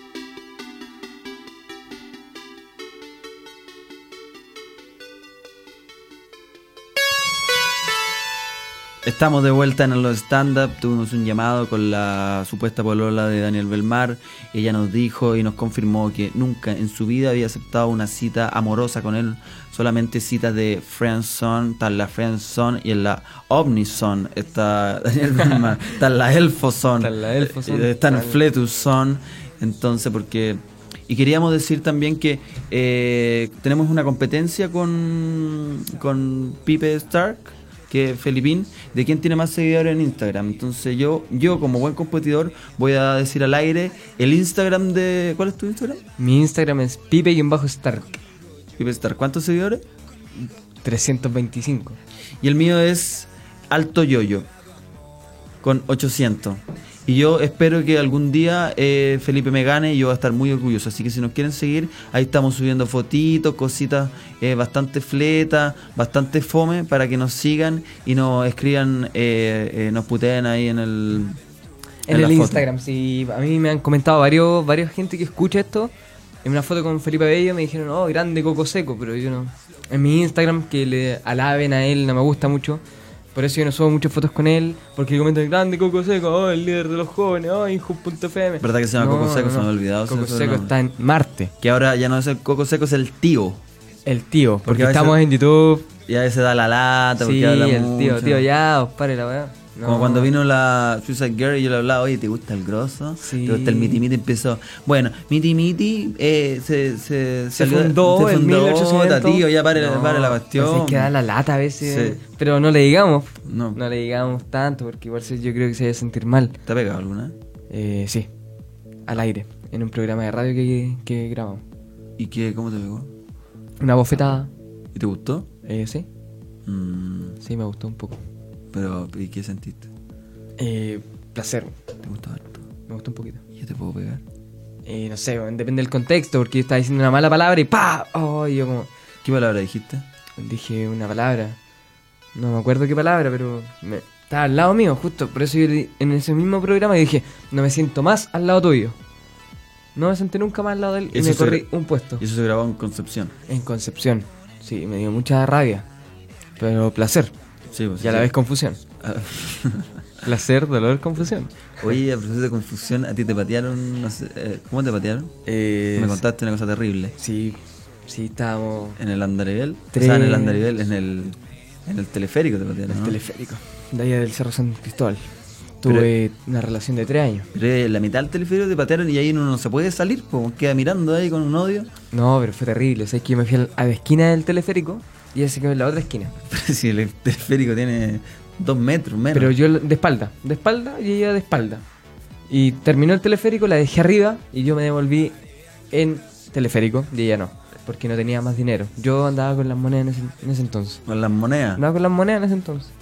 Estamos de vuelta en los stand-up. Tuvimos un llamado con la supuesta polola de Daniel Belmar. Ella nos dijo y nos confirmó que nunca en su vida había aceptado una cita amorosa con él. Solamente citas de Friendzone, tal la Friendzone y en la Omnizone está Daniel Belmar, tal la Elfozone, Está en la Elfozone. eh, está en Tal. Fletuson. Entonces, porque. Y queríamos decir también que eh, tenemos una competencia con, con Pipe Stark, que es Felipín, de quién tiene más seguidores en Instagram. Entonces, yo, yo como buen competidor, voy a decir al aire el Instagram de. ¿Cuál es tu Instagram? Mi Instagram es pipe-stark. Pipe Stark. ¿Cuántos seguidores? 325. Y el mío es Alto Yoyo, con 800. Y yo espero que algún día eh, Felipe me gane y yo voy a estar muy orgulloso. Así que si nos quieren seguir, ahí estamos subiendo fotitos, cositas eh, bastante fletas, bastante fome, para que nos sigan y nos escriban, eh, eh, nos puteen ahí en el... En, la el foto. Instagram, sí. A mí me han comentado varios, varios gente que escucha esto. En una foto con Felipe Bello me dijeron, oh, grande coco seco, pero yo no. En mi Instagram, que le alaben a él, no me gusta mucho. Por eso yo no subo muchas fotos con él, porque comentan, grande coco seco, oh, el líder de los jóvenes, oh, injusto.fm. ¿Verdad que se llama Coco Seco? Se me había olvidado Coco ese seco nombre. está en Marte, Que ahora ya no es el Coco Seco, es el tío. el tío, porque, Porque a veces- estamos en YouTube. Y a veces da la lata, Sí, porque habla el tío, mucho. tío, ya, os pare la weá. No. Como cuando vino la Suicide Girl y yo le hablaba, oye, ¿te gusta el grosso? Sí. ¿Te gusta el miti miti? Empezó, bueno, miti miti eh, se, se, Se salió- fundó se en fundó, 1800. ta, tío, ya pare, pare la Pues cuestión. es que da la lata a veces. eh. Sí. Pero no le digamos. No. No. le digamos tanto porque igual se- yo creo que se va a sentir mal. ¿Te ha pegado alguna? Eh, sí. Al aire. En un programa de radio que, que grabamos. ¿Y qué, cómo te pegó? Una bofetada. ¿Y te gustó? Eh, sí. Mm, Sí, me gustó un poco. pero, ¿y qué sentiste? Eh, placer. ¿Te gustó harto? Me gustó un poquito. ¿Yo te puedo pegar? Eh, no sé, bueno, depende del contexto porque yo estaba diciendo una mala palabra y ¡pa! Oh, y yo como. ¿Qué palabra dijiste? Dije una palabra. No me acuerdo qué palabra, pero me- estaba al lado mío, justo. Por eso yo le- en ese mismo programa yo dije, no me siento más al lado tuyo. No me senté nunca más al lado de él y Eso me se- corrí un puesto. Y eso se grabó en Concepción. En Concepción. Sí, me dio mucha rabia. Pero placer. Sí, pues. Y a la sí. Ah. vez confusión. Placer, dolor, confusión. Oye, a propósito de confusión, ¿a ti te patearon? No sé, eh, ¿Cómo te patearon? Eh, Me contaste una cosa terrible. sí, sí, estábamos En el andarivel. Tres. O sea, en el andarivel, en el, en el teleférico te patearon. en el ¿no? teleférico. De allá del Cerro San Cristóbal. Tuve una relación de tres años. Pero en la mitad del teleférico te patearon y ahí uno no se puede salir, pues queda mirando ahí con un odio. No, pero fue terrible. O sea, es que yo me fui al- a la esquina del teleférico y ella se quedó en la otra esquina. Pero si el teleférico tiene dos metros menos. Pero yo de espalda, de espalda y ella de espalda. Y terminó el teleférico, la dejé arriba y yo me devolví en teleférico y ella no, porque no tenía más dinero. Yo andaba con las monedas en ese, en ese entonces. Con las monedas. Andaba con las monedas en ese entonces.